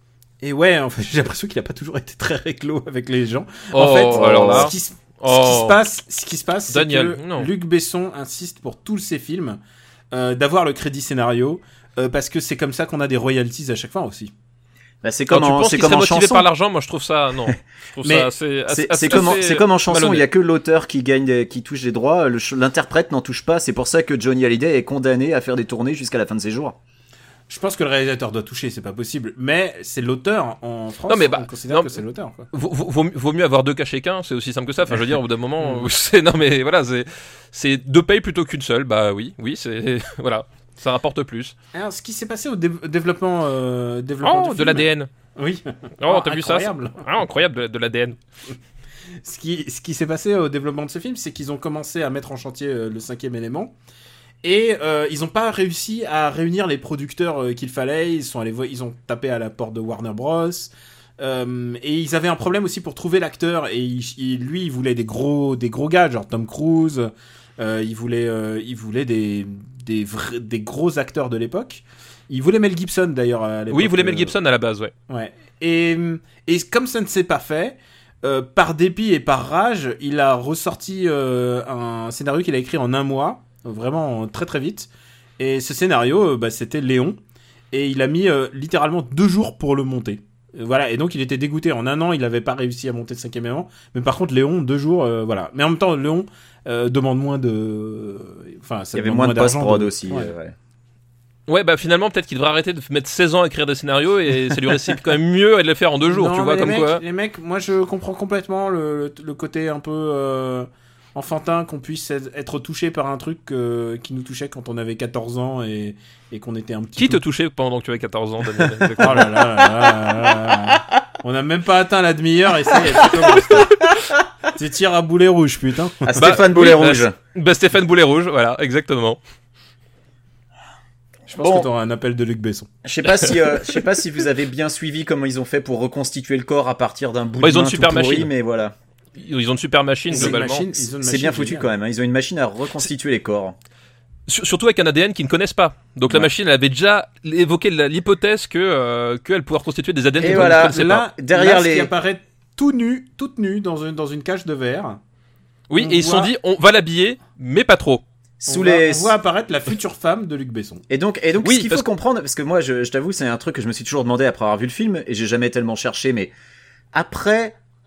et ouais, en fait, j'ai l'impression qu'il a pas toujours été très réglo avec les gens. en Oh, fait, alors là. ce qui se ce qui Oh. se passe, ce qui se passe, c'est Daniel, que non. Luc Besson insiste pour tous ses films euh, d'avoir le crédit scénario euh, parce que c'est comme ça qu'on a des royalties à chaque fois aussi. Bah, c'est Quand comme en, tu penses c'est qu'il comme serait en motivé chanson. par l'argent, moi je trouve ça non. Je trouve Mais ça assez- assez- C'est assez- c'est comme, en- assez c'est comme en chanson, il y a malhonnête. que l'auteur qui gagne, des- qui touche des droits, le ch- l'interprète n'en touche pas. C'est pour ça que Johnny Hallyday est condamné à faire des tournées jusqu'à la fin de ses jours. Je pense que le réalisateur doit toucher, c'est pas possible. Mais c'est l'auteur en France. Non, mais bah, on considère non, que c'est l'auteur. Quoi. euh, Vaut, vaut- vaut- vaut mieux avoir deux cachets qu'un, c'est aussi simple que ça. Enfin, je veux dire, au bout d'un moment, c'est non mais voilà, c'est c'est deux payes plutôt qu'une seule. Bah oui, oui, c'est voilà, ça rapporte plus. Alors, ce qui s'est passé au dé- développement, euh, développement Oh, de du film- l'ADN. Oui. Oh, t'as vu ça c'est- Incroyable. ah, Incroyable de, de l'ADN. ce qui, ce qui s'est passé au développement de ce film, c'est qu'ils ont commencé à mettre en chantier euh, le cinquième élément. Et euh, ils n'ont pas réussi à réunir les producteurs euh, qu'il fallait. Ils sont allés, vo- ils ont tapé à la porte de Warner Bros. Euh, et ils avaient un problème aussi pour trouver l'acteur. Et il- il- lui, il voulait des gros, des gros gars, genre Tom Cruise. Euh, il voulait, euh, il voulait des, des, vrais- des gros acteurs de l'époque. Il voulait Mel Gibson d'ailleurs. à l'époque, Oui, il voulait Mel euh, Gibson à la base, ouais. Ouais. Et, et comme ça ne s'est pas fait, euh, par dépit et par rage, il a ressorti euh, un scénario qu'il a écrit en un mois, vraiment euh, très très vite. Et ce scénario, euh, bah, c'était Léon. Et il a mis euh, littéralement deux jours pour le monter. Euh, Voilà, et donc il était dégoûté. En un an, il n'avait pas réussi à monter le cinquième élément. Mais par contre, Léon, deux jours, euh, voilà. Mais en même temps, Léon euh, demande moins de. Enfin, ça Il y avait demande moins de d'argent, post-prod donc- aussi. Ouais. euh, ouais. Ouais, bah finalement peut-être qu'il devrait arrêter de mettre 16 ans à écrire des scénarios et ça lui réussit quand même mieux à le faire en deux jours, Non, tu mais vois les comme mecs, quoi. Les mecs, moi je comprends complètement le, le- le côté un peu euh, enfantin qu'on puisse être touché par un truc euh, qui nous touchait quand on avait 14 ans et, et qu'on était un petit Qui te peu... touchait pendant que tu avais 14 ans Daniel Exactement. Oh là là, là là là là. On n'a même pas atteint la demi-heure et c'est... c'est comme- Tu tires à boulet rouge, putain. À Stéphane Boulet oui, bah, Rouge. Bah Stéphane Boulet Rouge, voilà, exactement. Je pense Bon. que t'auras un appel de Luc Besson. Je sais pas si, euh, je sais pas si vous avez bien suivi comment ils ont fait pour reconstituer le corps à partir d'un bout Bah, de ils ont main une super tout pourri, machine. mais voilà. Ils ont de super machines Ils ont une globalement. machine- ils ont une C'est machine bien foutu géniale. quand même. hein. Ils ont une machine à reconstituer les corps. Sur- surtout avec un ADN qu'ils ne connaissent pas. Donc la Ouais. machine elle avait déjà évoqué la- l'hypothèse que euh, qu'elle pouvait reconstituer des ADN Et qu'elle voilà, ne connaissait Ah, pas. Là, Derrière là, ce les- qui apparaît tout nu, toute nue dans une, dans une cage de verre. Oui, on et ils se sont voit- dit on va l'habiller, mais pas trop. Sous on, les. voit, on voit apparaître la future femme de Luc Besson. Et donc, et donc Oui, ce qu'il parce faut comprendre, parce que moi, je, je t'avoue, c'est un truc que je me suis toujours demandé après avoir vu le film, et j'ai jamais tellement cherché, mais après